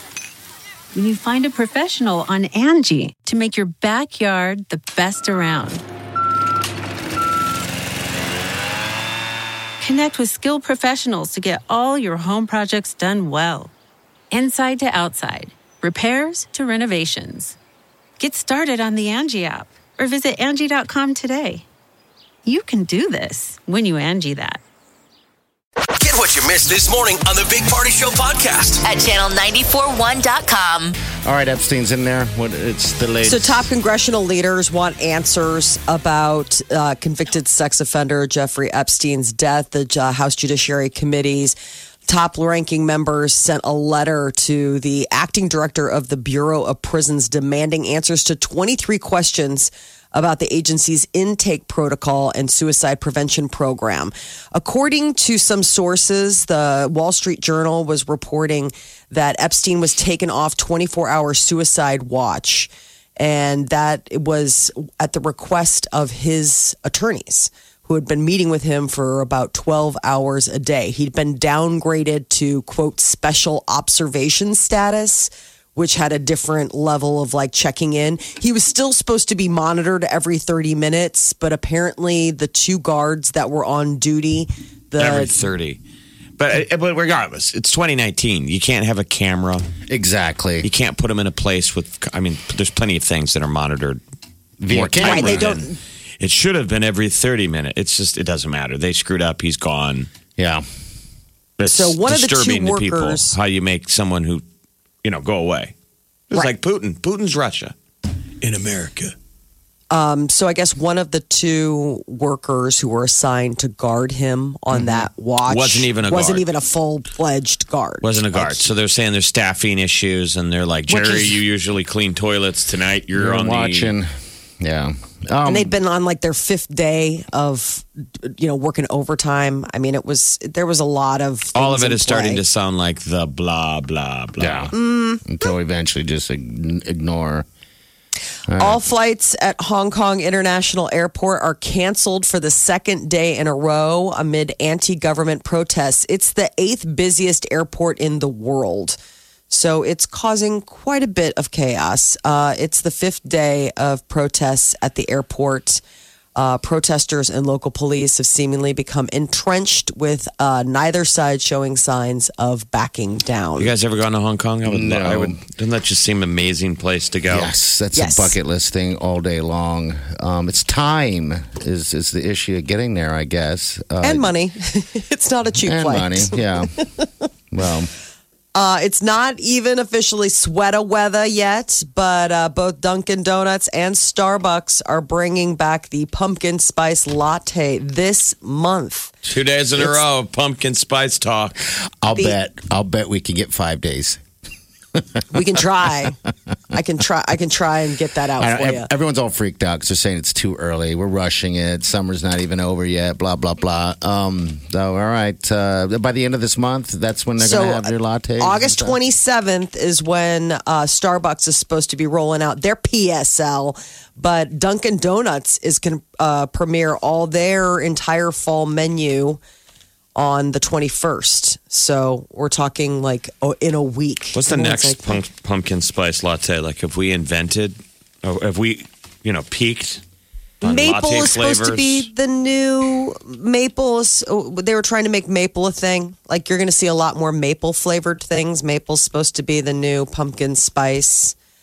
When you find a professional on Angie to make your backyard the best around. Connect with skilled professionals to get all your home projects done well. Inside to outside, repairs to renovations. Get started on the Angie app or visit Angie.com today. You can do this when you Angie that. Get what you missed this morning on the Big Party Show podcast. at channel941.com. All right, Epstein's in there. What? It's the latest. So, top congressional leaders want answers about uh, convicted sex offender Jeffrey Epstein's death. The uh, House Judiciary Committee's top ranking members sent a letter to the acting director of the Bureau of Prisons demanding answers to 23 questions about the agency's intake protocol and suicide prevention program. According to some sources, the Wall Street Journal was reporting that Epstein was taken off 24 hour suicide watch, and that it was at the request of his attorneys. Who had been meeting with him for about 12 hours a day. He'd been downgraded to, quote, special observation status, which had a different level of like checking in. He was still supposed to be monitored every 30 minutes, but apparently the two guards that were on duty, the every 30. But, but regardless, it's 2019. You can't have a camera. You exactly. can't put them in a place with. I mean, there's plenty of things that are monitored Via more camera. tightly Right, they than- don't- It should have been every 30 minutes. It's just it doesn't matter. They screwed up. He's gone. Yeah. It's So one of the two disturbing to people workers- how you make someone who, you know, go away. It's Right. like Putin. Putin's Russia in America. Um, so I guess one of the two workers who were assigned to guard him on that watch Mm-hmm. Wasn't even a wasn't guard. even a full fledged guard. Wasn't a guard. So they're saying there's staffing issues, and they're like, Which Jerry, is- you usually clean toilets tonight. You're, You're on the- watching. Yeah. Um, and they'd been on like their fifth day of you know working overtime. I mean, it was there was a lot of all of things it in is starting play. to sound like the blah blah blah. yeah. Mm. Until we eventually just ign- ignore. All flights at Hong Kong International Airport are canceled for the second day in a row amid anti government protests. It's the eighth busiest airport in the world. So it's causing quite a bit of chaos. Uh, it's the fifth day of protests at the airport. Uh, protesters and local police have seemingly become entrenched with uh, neither side showing signs of backing down. You guys ever gone to Hong Kong? I would. lo- I No. would. Doesn't that just seem an amazing place Oh. to go? Yes, that's Yes. a bucket list thing all day long. Um, it's time is is the issue of getting there, I guess. Uh, and money. it's not a cheap and flight. money. Yeah. well, Uh, it's not even officially sweater weather yet, but uh, both Dunkin' Donuts and Starbucks are bringing back the pumpkin spice latte this month. Two days in a row of pumpkin spice talk. I'll bet I'll bet we can get five days. We can try. I can try. I can try and get that out I Oh, for don't- you. everyone's all freaked out because they're saying it's too early. We're rushing it. Summer's not even over yet. Blah blah blah. Um, so all right, uh, by the end of this month, that's when they're going to have your latte. uh, August 27th is when uh, Starbucks is supposed to be rolling out their PSL, but Dunkin' Donuts is going to uh, premiere all their entire fall menu on the 21st. So we're talking like oh, in a week. What's the Everyone's next like, pump, pumpkin spice latte? Like, have we invented? Or have we, you know, peaked? on maple latte is supposed to flavors? be the new maple. Is, oh, they were trying to make maple a thing. Like you're going to see a lot more maple flavored things. Maple's supposed to be the new pumpkin spice.